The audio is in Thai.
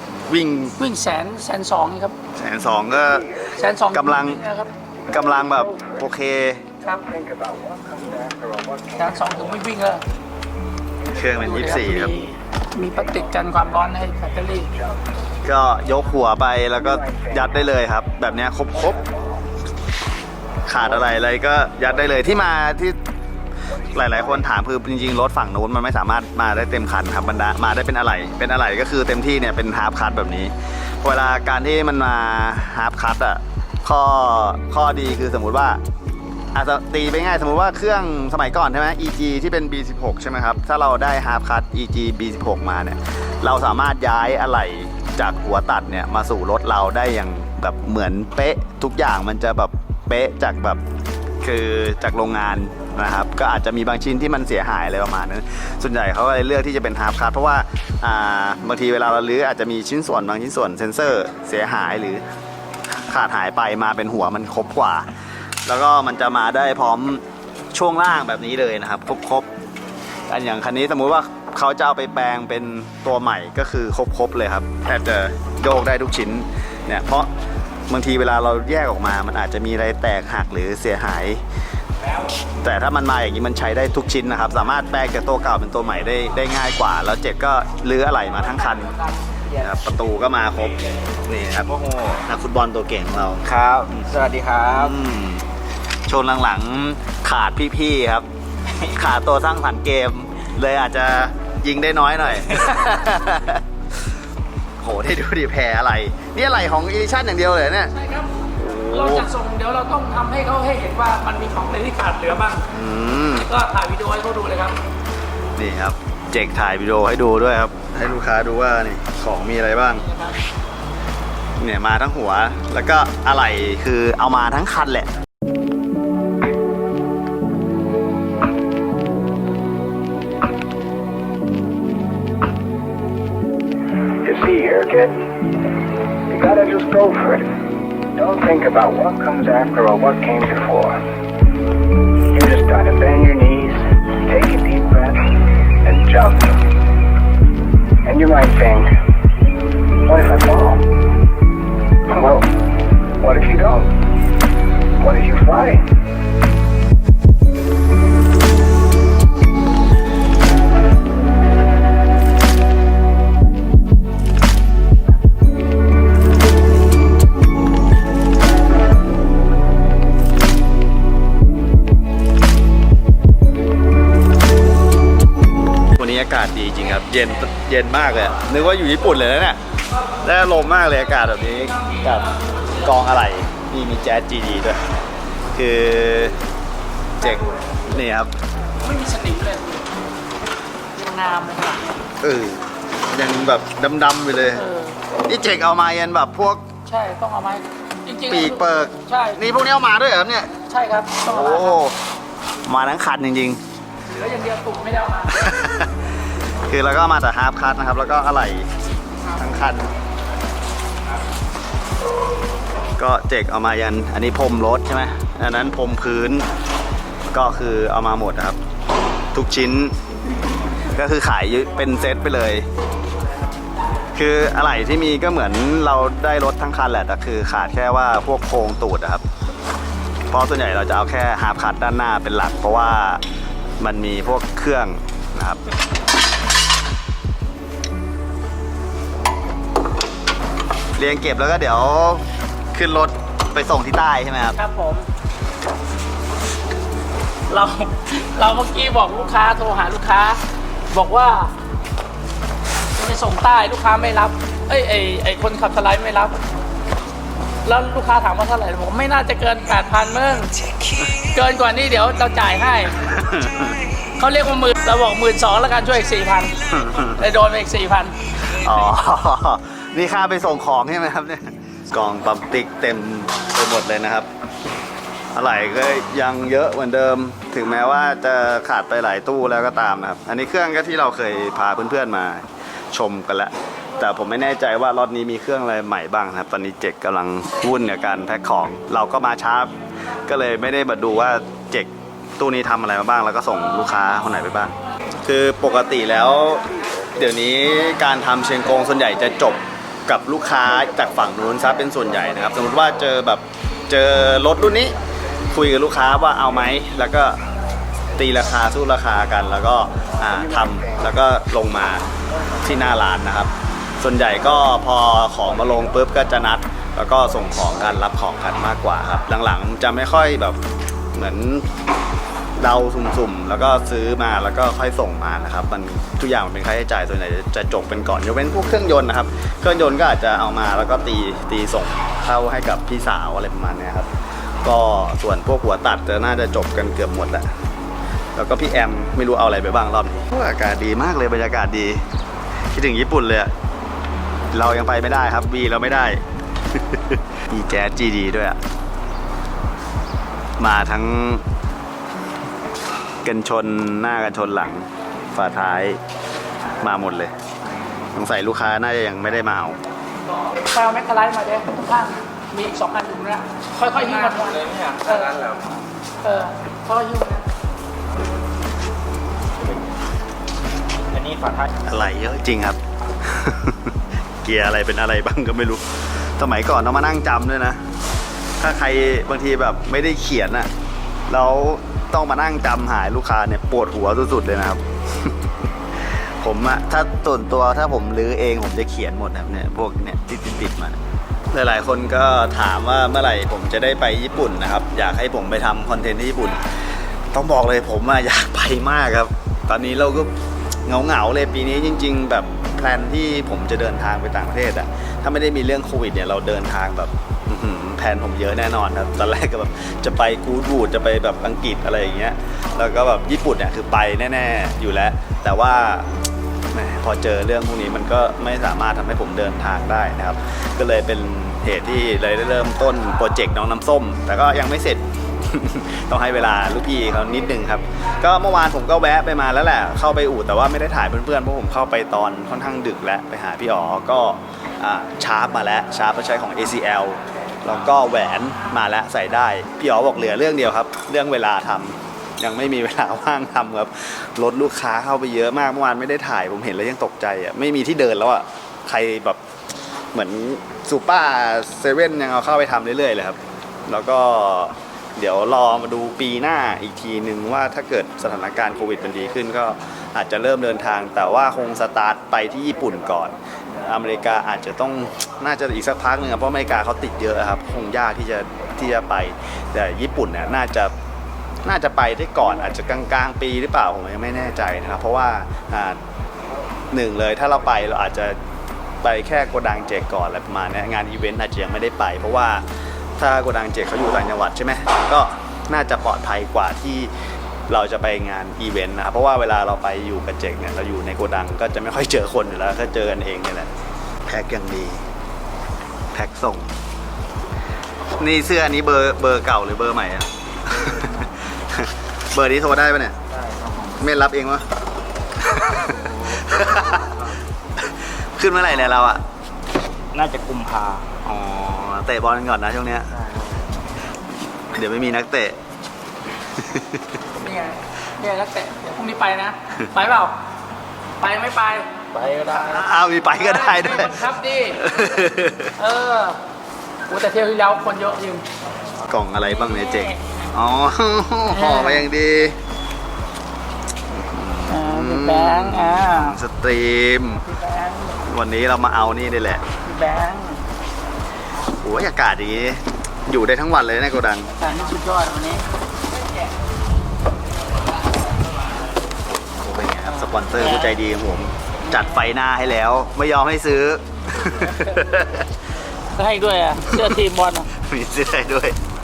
วิ่งวิ่งแสนแสนสองนี่ครับแสนสองก็ แสนสองกำลัง นะครับ กำลังแบบโอเคครับ Think about what comes after or what แสนสองถึงไม่วิ่งแล้วเครื่องเป็น 24 ครับ มีมีพลาสติกกันความร้อนให้แบตเตอรี่ก็ยกหัวไปแล้วก็ยัดได้เลยครับ แบบเนี้ยครบครบขาดอะไรอะไรก็ยัดได้เลยที่มาที่หลาย ๆ คนถามคือจริง ๆ รถฝั่งนู้นมันไม่สามารถมาได้เต็มคันครับบรรดามาได้เป็นอะไรเป็นอะไรก็คือเต็มที่เนี่ยเป็นฮาร์ปคัทแบบนี้ เวลาการที่มันมาฮาร์ปคัทอะ ข้อข้อดีคือสมมุติว่าอาจจะตีไปง่ายสมมุติว่าเครื่องสมัยก่อนใช่ไหม EG ที่เป็น B16 ใช่ไหมครับ ถ้าเราได้ Half Cut EG B16 มาเนี่ย เราสามารถย้ายอะไหล่จากหัวตัดเนี่ยมาสู่รถเราได้อย่างแบบเหมือนเป๊ะทุกอย่างมันจะแบบเป๊ะจากแบบคือจากโรงงานนะครับก็อาจจะมีบางชิ้นที่มันเสียหายอะไรประมาณนั้น ส่วนใหญ่เขาก็เลยเลือกที่จะเป็น Half Cut เพราะว่าอ่าบางทีเวลาเราลื้ออาจจะมีชิ้นส่วนบางชิ้นส่วนเซนเซอร์เสียหายหรือ ขาดหายไปมาเป็นหัวมันครบกว่า แล้วก็มันจะมาได้พร้อมช่วงล่างแบบนี้เลยนะครับ ครบๆอันอย่างคันนี้สมมุติว่าเขาจะเอาไปแปลงเป็นตัวใหม่ก็คือครบๆเลยครับแทบจะโยกได้ทุกชิ้นเนี่ยเพราะบางทีเวลาเราแยกออกมา มันอาจจะมีอะไรแตกหักหรือเสียหาย แต่ถ้ามันมาอย่างนี้มันใช้ได้ทุกชิ้นนะครับ สามารถแปลงจากตัวเก่าเป็นตัวใหม่ได้ได้ง่ายกว่า แล้วเจ็ดก็เลื้ออะไหล่มาทั้งคัน นะครับประตูก็มาครบนี่ครับนักฟุตบอลตัวเก่งของเราครับ สวัสดีครับอืมโชนหลังๆขาดพี่ๆครับ ขาดตัวสร้างสรรค์เกม เลยอาจจะยิงได้น้อยหน่อย โหได้ดูดิแพ้อะไร นี่อะไรของอีดิชั่นอย่างเดียวเลยเนี่ย ใช่ครับโอ้โหเราจะส่งเดี๋ยวเราต้องทำให้เขาให้เห็นว่ามันมีของอะไรที่ขาดเหลือบ้าง อืม ก็ถ่ายวิดีโอให้เขาดูเลยครับ นี่ครับ เจกถ่ายวิดีโอให้ดูด้วยครับ ให้ลูกค้าดูว่านี่ของมีอะไรบ้าง เนี่ยมาทั้งหัว แล้วก็อะไรคือเอามาทั้งคันแหละ jump. And you might think, what if I fall? Well, what if you don't? What if you fly? วันนี้อากาศดีจริงครับ เย็น ย็นมากเลยอะนึกว่าอยู่ญี่ปุ่นเลยนะเนี่ยได้ลมณ์มากเลยอากาศแบบนี้กับกองอะไรนี่มีแจ๊สจีดีด้วย คือเจ๋งนี่ครับไม่มีสนิมเลยยังงามเลยค่ะเออยังแบบดำๆอยู่เลยเออนี่เจ๋งเอามายันแบบพวกใช่ต้องเอาไม้จริงๆปีกเปิกใช่นี่พวกนี้เอามาด้วยเหรอครับเนี่ยใช่ครับต้องเอาโอ้มาครับมาทั้งคันจริงเหลืออย่างเดียวตุ่มไม่ได้เอามาๆ คือแล้วก็มาแต่ฮาร์ฟคัทนะครับ แล้วก็อะไรทั้งคัน ก็เจกเอามายัน อันนี้พรมรถใช่ไหมอันนั้นพรมพื้น ก็คือเอามาหมดนะครับ ทุกชิ้น ก็คือขายเป็นเซตไปเลย คืออะไรที่มีก็เหมือนเราได้รถทั้งคันแหละ แต่คือขาดแค่ว่าพวกโครงตูดนะครับ เพราะส่วนใหญ่เราจะเอาแค่ฮาร์ฟคัทด้านหน้าเป็นหลัก เพราะว่ามันมีพวกเครื่องนะครับ เรียงเก็บแล้วก็เดี๋ยวขึ้นรถไปส่งที่ใต้ใช่ไหมครับ ครับผม เราเราเมื่อกี้บอกลูกค้าโทรหาลูกค้า บอกว่าจะไปส่งใต้ลูกค้าไม่รับ เอ้ยไอไอคนขับสไลด์ไม่รับ แล้วลูกค้าถามว่าเท่าไหร่ผมไม่น่าจะเกินแปดพันมึงเกินกว่านี้เดี๋ยวเราจ่ายให้ เขาเรียกว่าหมื่นเราบอกหมื่นสองแล้วกันช่วยอีกสี่พันเลยโดนไปอีกสี่พันอ๋อ นี่ค่าไปส่งของใช่ไหมครับเนี่ยกล่องปั๊มติ๊กเต็มไปหมดเลยนะครับอะไรก็ยังเยอะเหมือนเดิม ถึงแม้ว่าจะขาดไปหลายตู้แล้วก็ตามนะครับ อันนี้เครื่องก็ที่เราเคยพาเพื่อนๆมาชมกันแล้วแต่ผมไม่แน่ใจว่ารอบนี้มีเครื่องอะไรใหม่บ้างนะครับ ตอนนี้เจกกำลังวุ่นกับการแพ็คของ เราก็มาช้าก็เลยไม่ได้มาดูว่าเจกตู้นี้ทำอะไรมาบ้าง แล้วก็ส่งลูกค้าคนไหนไปบ้าง คือปกติแล้ว เดี๋ยวนี้การทำเชียงกงส่วนใหญ่จะจบ กับลูกค้าจากฝั่งนู้นซะเป็นส่วนใหญ่นะครับ สมมติว่าเจอแบบเจอรถรุ่นนี้ คุยกับลูกค้าว่าเอาไหมแล้วก็ตีราคาสู้ราคากัน แล้วก็อ่าทำแล้วก็ลงมาที่หน้าร้านนะครับ ส่วนใหญ่ก็พอของมาลงปุ๊บก็จะนัด แล้วก็ส่งของกันรับของกันมากกว่าครับ หลังๆจะไม่ค่อยแบบเหมือน เดาสุ่มๆ แล้วก็ซื้อมาแล้วก็ค่อยส่งมานะครับมันทุกอย่างมันเป็นค่าใช้จ่ายส่วนใหญ่จะจบเป็นก่อนยกเว้นพวกเครื่องยนต์นะครับ เครื่องยนต์ก็อาจจะเอามาแล้วก็ตีตีส่งเข้าให้กับพี่สาวอะไรประมาณนี้ครับก็ส่วนพวกหัวตัดจะน่าจะจบกันเกือบหมดแหละแล้วก็พี่แอมไม่รู้เอาอะไรไปบ้างรอบนี้อากาศดีมากเลยบรรยากาศดีคิดถึงญี่ปุ่นเลยเรายังไปไม่ได้ครับวีเราไม่ได้มีแจ๊สจีดีด้วยอะมาทั้ง กันชนหน้ากันชนหลังฝาท้ายมาหมดเลยสงสัยลูกค้าน่าจะยังไม่ได้มาเอาไปเอาแมคคาไลท์มาเด้ข้างมีอีกสองอันอยู่นะค่อยๆหิ้วมาทวนเลยเนี่ยเออเออค่อยๆหิ้วนะอันนี้ฝาท้ายอะไรเยอะจริงครับ เกียร์อะไรเป็นอะไรบ้างก็ไม่รู้สมัยก่อนต้องมานั่งจำด้วยนะ ถ้าใครบางทีแบบไม่ได้เขียนอะแล้ว ต้องมานั่งจำหายลูกค้าเนี่ยปวดหัวสุดๆเลยนะครับ ผมอะถ้าส่วนตัวถ้าผมรื้อเองผมจะเขียนหมดนะเนี่ยพวกเนี่ยที่ติดๆมาหลายๆคนก็ถามว่าเมื่อไหร่ผมจะได้ไปญี่ปุ่นนะครับ อยากให้ผมไปทำคอนเทนต์ที่ญี่ปุ่น ต้องบอกเลยผมอะอยากไปมากครับ ตอนนี้เราก็เหงาๆเลยปีนี้จริง ๆ แบบแพลนที่ผมจะเดินทางไปต่างประเทศอะถ้าไม่ได้มีเรื่องโควิดเนี่ยเราเดินทางแบบ นผมเยอะแน่นอนครับตอนแรกก็แบบจะไปกูดวูดจะไปแบบอังกฤษอะไรอย่างเงี้ยแล้วก็แบบญี่ปุ่นเนี่ยคือไปแน่ๆอยู่แล้ว แต่ว่าแหมพอเจอเรื่องพวกนี้มันก็ไม่สามารถทำให้ผมเดินทางได้นะครับ ก็เลยเป็นเหตุที่เลยได้เริ่มต้นโปรเจกต์น้องน้ำส้ม แต่ก็ยังไม่เสร็จต้องให้เวลาลูกพี่เขานิดนึงครับ ก็เมื่อวานผมก็แวะไปมาแล้วแหละ เข้าไปอู่แต่ว่าไม่ได้ถ่ายเพื่อนๆเพราะผมเข้าไปตอนค่อนข้างดึกแล้วไปหาพี่อ๋อก็อ่าชาร์ปมาแล้วชาร์ปใช้ของ ACL แล้วก็แหวนมาแล้วใส่ได้พี่อ๋อบอกเหลือเรื่องเดียวครับ เรื่องเวลาทำยังไม่มีเวลาว่างทำครับรถลูกค้าเข้าไปเยอะมากเมื่อวานไม่ได้ถ่ายผมเห็นแล้วยังตกใจอะไม่มีที่เดินแล้วอะใครแบบเหมือนซูเปอร์เซเว่นยังเอาเข้าไปทำเรื่อยๆเลยครับ แล้วก็เดี๋ยวรอมาดูปีหน้าอีกทีหนึ่งว่าถ้าเกิดสถานการณ์โควิดมันดีขึ้นก็ อาจจะเริ่มเดินทาง แต่ว่าคงสตาร์ทไปที่ญี่ปุ่นก่อน อเมริกาอาจจะต้องน่าจะอีกสักพักหนึ่งอะเพราะอเมริกาเขาติดเยอะครับคงยากที่จะที่จะไป แต่ญี่ปุ่นเนี่ยน่าจะน่าจะไปได้ก่อนอาจจะกลางๆ ปีหรือเปล่าผมยังไม่แน่ใจนะครับ เพราะว่าอ่าหนึ่งเลยถ้าเราไปเราอาจจะไปแค่โกดังเจกก่อนอะไรประมาณเนี้ยงานอีเวนต์อาจจะยังไม่ได้ไป เพราะว่าถ้าโกดังเจกเขาอยู่ต่างจังหวัดใช่ไหมก็น่าจะปลอดภัยกว่าที่ เราจะไปงานอีเวนต์นะครับเพราะว่าเวลาเราไปอยู่กับเจกเนี่ยเราอยู่ในโกดังก็จะไม่ค่อยเจอคนอยู่แล้วถ้าเจอกันเองเนี่ยแหละแพ็คอย่างดีแพ็คส่ง นี่เสื้ออันนี้เบอร์เบอร์เก่าหรือเบอร์ใหม่อะ เบอร์นี้โทรได้ปะเนี่ยได้ครับผมไม่รับเองวะ ขึ้นเมื่อไหร่เนี่ยเราอะน่าจะกุมภาอ๋อเตะบอลกันก่อนนะช่วงเนี้ย ได้ครับเดี๋ยวไม่มีนักเตะนี่ไง นี่ไงนักเตะเดี๋ยวพรุ่งนี้ไปนะ ไปเปล่า ไปไม่ไปไปก็ได้อ้าวมีไปก็ได้ด้วยบังคับดิ เออโอ้แต่เที่ยวที่แล้วคนเยอะจริงกล่องอะไรบ้างเนี่ยเจ๋งอ๋อห่อมาอย่างดีอ่าพี่แบงค์อ่าสตรีมพี่แบงค์วันนี้เรามาเอานี่นี่แหละพี่แบงค์โอ้ยอากาศดีอยู่ได้ทั้งวันเลยนะโกดังแต่นี่สุดยอดวันนี้ โอ้เป็นไงครับสปอนเซอร์ผู้ใจดีของผม จัดไฟหน้าให้แล้ว ไม่ยอมให้ซื้อก็ให้ด้วยอะเสื้อทีมบอลอะมีเสื้อให้ด้วย